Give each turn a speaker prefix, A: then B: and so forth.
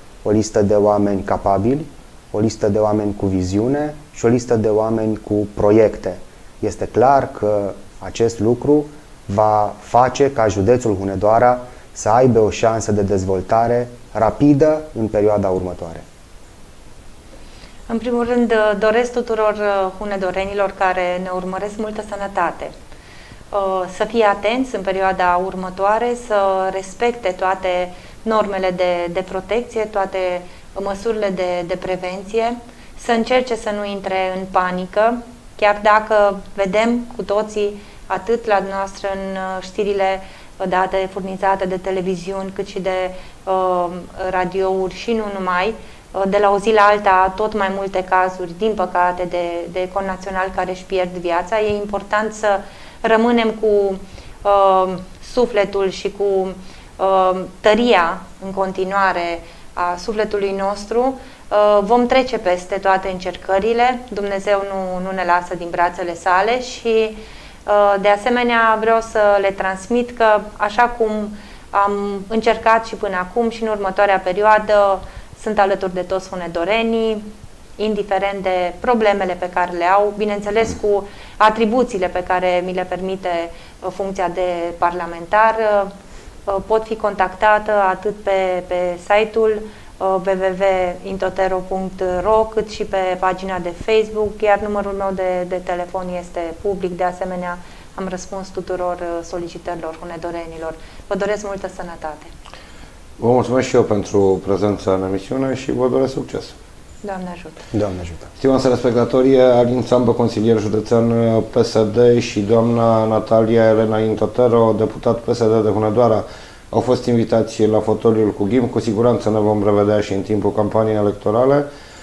A: o listă de oameni capabili, o listă de oameni cu viziune și o listă de oameni cu proiecte. Este clar că acest lucru va face ca județul Hunedoara să aibă o șansă de dezvoltare rapidă în perioada următoare.
B: În primul rând, doresc tuturor uh, hunedorenilor care ne urmăresc multă sănătate. Uh, să fie atenți în perioada următoare, să respecte toate normele de, de protecție, toate măsurile de, de prevenție, să încerce să nu intre în panică, chiar dacă vedem cu toții atât la noastră în uh, știrile date furnizate de televiziuni, cât și de uh, radiouri și nu numai, uh, de la o zi la alta tot mai multe cazuri, din păcate, de, de connaționali care își pierd viața. E important să rămânem cu uh, sufletul și cu uh, tăria în continuare a sufletului nostru. Uh, vom trece peste toate încercările. Dumnezeu nu, nu ne lasă din brațele sale și uh, de asemenea vreau să le transmit că așa cum am încercat și până acum și în următoarea perioadă sunt alături de toți funedorenii, indiferent de problemele pe care le au, bineînțeles cu atribuțiile pe care mi le permite uh, funcția de parlamentar, uh, uh, pot fi contactată atât pe, pe site-ul www.intotero.ro cât și pe pagina de Facebook, iar numărul meu de, de telefon este public, de asemenea am răspuns tuturor solicitărilor hunedorenilor. Vă doresc multă sănătate!
C: Vă mulțumesc și eu pentru prezența în emisiune și vă doresc succes!
B: Doamne ajută!
A: Doamne ajută!
C: Stimați respectatorii, Alin Țambă, consilier județean PSD și doamna Natalia Elena Intotero, deputat PSD de Hunedoara, au fost invitați la fotoliul cu GIM. Cu siguranță ne vom revedea și în timpul campaniei electorale.